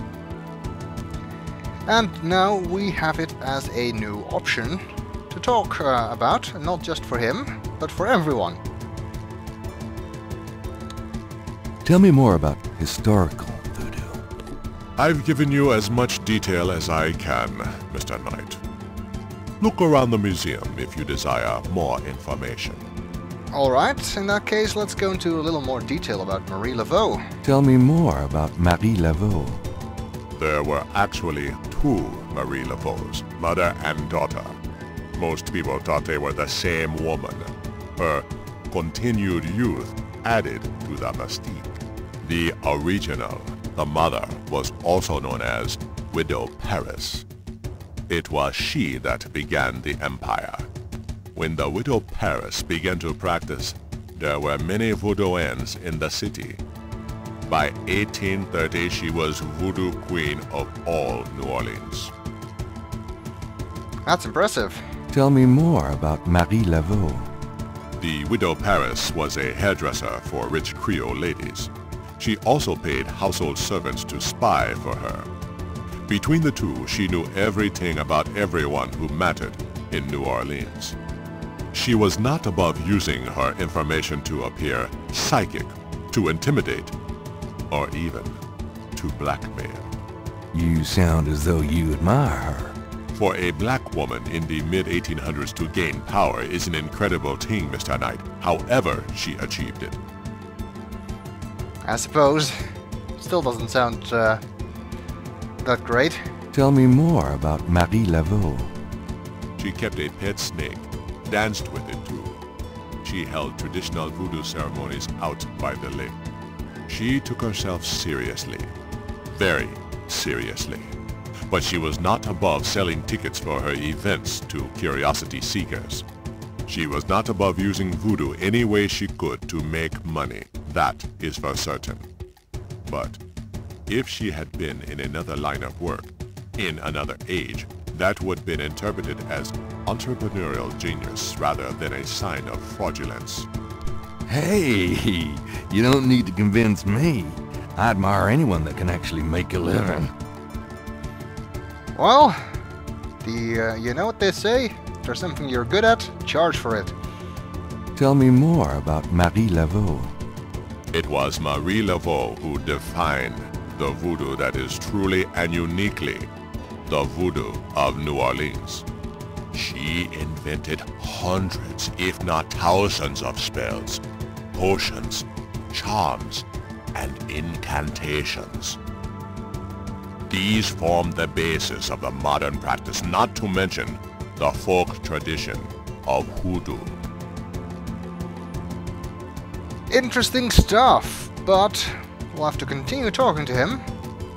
And now we have it as a new option to talk uh, about, not just for him, but for everyone. Tell me more about historical voodoo. I've given you as much detail as I can, Mr. Knight. Look around the museum if you desire more information. Alright, in that case, let's go into a little more detail about Marie Laveau. Tell me more about Marie Laveau. There were actually two Marie Laveau's, mother and daughter. Most people thought they were the same woman. Her continued youth added to the mystique. The original, the mother, was also known as Widow Paris. It was she that began the empire. When the Widow Paris began to practice, there were many voodooans in the city. By 1830, she was voodoo queen of all New Orleans. That's impressive. Tell me more about Marie Laveau. The Widow Paris was a hairdresser for rich Creole ladies. She also paid household servants to spy for her. Between the two, she knew everything about everyone who mattered in New Orleans. She was not above using her information to appear psychic, to intimidate, or even to blackmail. You sound as though you admire her. For a black woman in the mid-1800s to gain power is an incredible thing, Mr. Knight, however she achieved it. I suppose. Still doesn't sound uh, that great. Tell me more about Marie Laveau. She kept a pet snake, danced with it too. She held traditional voodoo ceremonies out by the lake. She took herself seriously, very seriously. But she was not above selling tickets for her events to curiosity seekers. She was not above using voodoo any way she could to make money. That is for certain. But if she had been in another line of work, in another age, that would have been interpreted as entrepreneurial genius rather than a sign of fraudulence. Hey, you don't need to convince me. I admire anyone that can actually make a living. Well, the uh, you know what they say? If there's something you're good at, charge for it. Tell me more about Marie Laveau. It was Marie Laveau who defined the voodoo that is truly and uniquely the voodoo of New Orleans. She invented hundreds, if not thousands of spells, potions, charms, and incantations. These form the basis of the modern practice, not to mention the folk tradition of hoodoo. Interesting stuff, but we'll have to continue talking to him